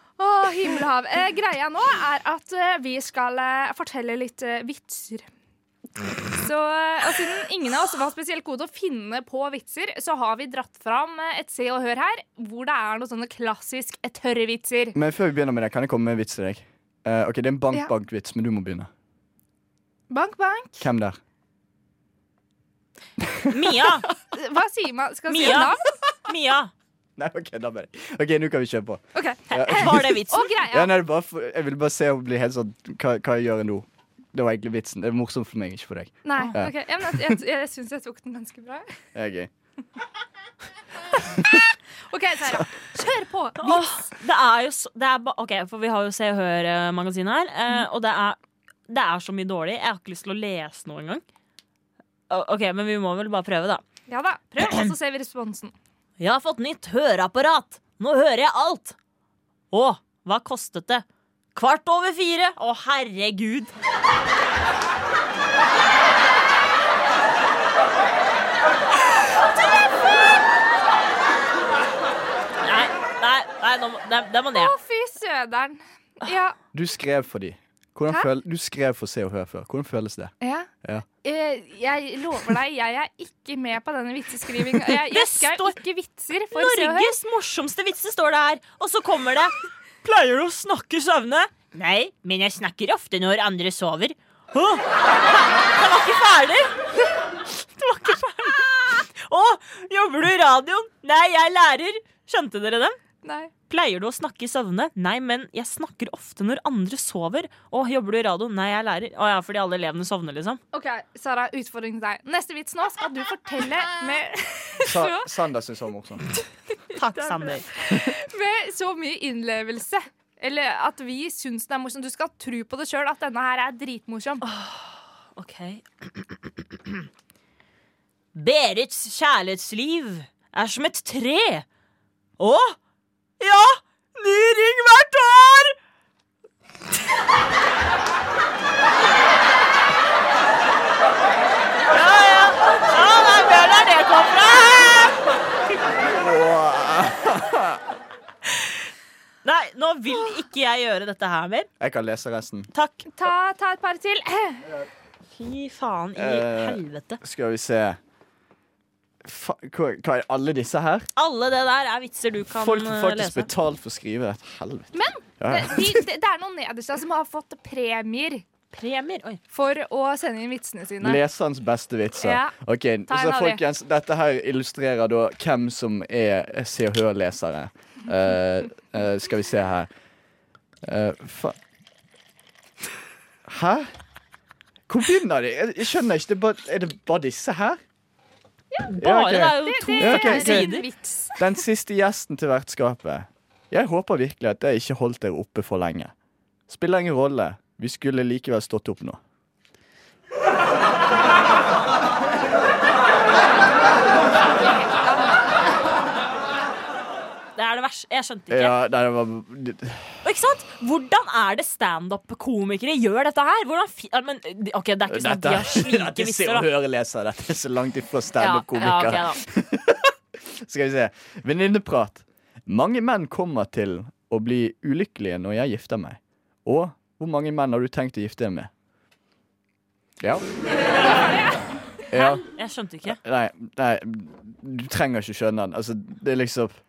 Åh, himmelhav. Eh, greia nå er at eh, vi skal eh, fortelle litt eh, vitser. Så, eh, og siden ingen av oss var spesielt gode til å finne på vitser, så har vi dratt fram eh, et Se og Hør her, hvor det er noen sånne klassisk eh, tørre vitser. Men før vi begynner med det, kan jeg komme med en vits til deg? Eh, ok, Det er Ja. en bank-bank-vits, men du må begynne. Bank, bank. Hvem der? Mia! Hva sier man? Skal man si Mia. navn? Mia! Nei, ok, da bare Ok, nå kan vi kjøre på. Ok. Var det vitsen? Og greia Ja, nei, det er bare for, jeg ville bare se om det blir helt sånn hva, hva jeg gjør nå. Det var egentlig vitsen. Det er morsomt for meg, ikke for deg. Nei, Ja. ok. Ja, men Jeg, jeg, jeg syns jeg tok den ganske bra. Det er gøy. OK, Sara. Kjør på. Åh, det er jo så det er ba, Ok, for vi har jo Se og Hør-magasinet her, eh, og det er, det er så mye dårlig. Jeg har ikke lyst til å lese noe engang. Å, OK, men vi må vel bare prøve, da. Ja da. Prøv, og så ser vi responsen. Jeg har fått nytt høreapparat. Nå hører jeg alt. Å, hva kostet det? Kvart over fire. Å, herregud. Nei, nei, nei, nå må- det- det må ned. Å, fy søderen. Ja. Du skrev for de. Hvordan Hæ? føl, du skrev for Se og Hør før. Hvordan føles det? Ja. Ja. Eh, jeg lover deg, jeg er ikke med på denne vitseskrivinga. Jeg, Det jeg skrev står- ikke vitser for Se og Hør. Norges morsomste vitser står det her. Og så kommer det Pleier du å snakke søvne? Nei, men jeg snakker ofte når andre sover. Å, Den var ikke ferdig! Den var ikke ferdig. Å, jobber du i radioen? Nei, jeg er lærer. Skjønte dere den? Nei. Pleier du å snakke i søvne? Nei, men jeg snakker ofte når andre sover. Å, jobber du i radioen? Nei, jeg er lærer. Å ja, fordi alle elevene sovner, liksom. OK, Sara, utfordring til deg. Neste vits nå skal du fortelle med Sa, Sander syns han var morsom. Takk, Sander. med så mye innlevelse. Eller at vi syns den er morsom. Du skal tro på det sjøl at denne her er dritmorsom. Ok. Berits kjærlighetsliv er som et tre. Å? Ja! Ny ring hvert år! ja, ja. Ja, det er Bjørn der det kom fra. Nei, nå vil ikke jeg gjøre dette her mer. Jeg kan lese resten. Takk. Ta, ta et par til. Fy faen i Eh. helvete. Skal vi se Fa hva, hva er alle disse her? Alle det der er vitser du kan Folk får eh, faktisk lese. betalt for å skrive. Helvete. Men Ja, det, ja. de, det, det er noen nederst der som har fått premier Premier. Oi. for å sende inn vitsene sine. Leserens beste vitser. Ja. Ok, en så av de. folkens, Dette her illustrerer da hvem som er Se og Hør-lesere. Eh, eh, skal vi se her Eh, fa Hæ? Hvor begynner de? Jeg, jeg skjønner ikke. Det er, bare, er det bare disse her? Bare ok. det er jo to Ja, ok, Det er sider. en vits. Den siste gjesten til vertskapet. Jeg håper virkelig at jeg ikke holdt dere oppe for lenge. Spiller ingen rolle. Vi skulle likevel stått opp nå. Det er det verste. Jeg skjønte ikke. Ja, nei, det var Og ikke sant? Hvordan er det standup-komikere gjør dette her? Hvordan fi Ja, men, de- ok, Det er ikke sånn at de har Dette slike er Se visser. og da. Hør-leser. Dette er så langt Ja, ifra ja, standup-komiker. ok, da. Skal vi se. Venninneprat. Mange menn kommer til å bli ulykkelige når jeg gifter meg. Og hvor mange menn har du tenkt å gifte deg med? Ja. Ja. Jeg skjønte ikke. Nei, nei, du trenger ikke skjønne den. Altså, det er liksom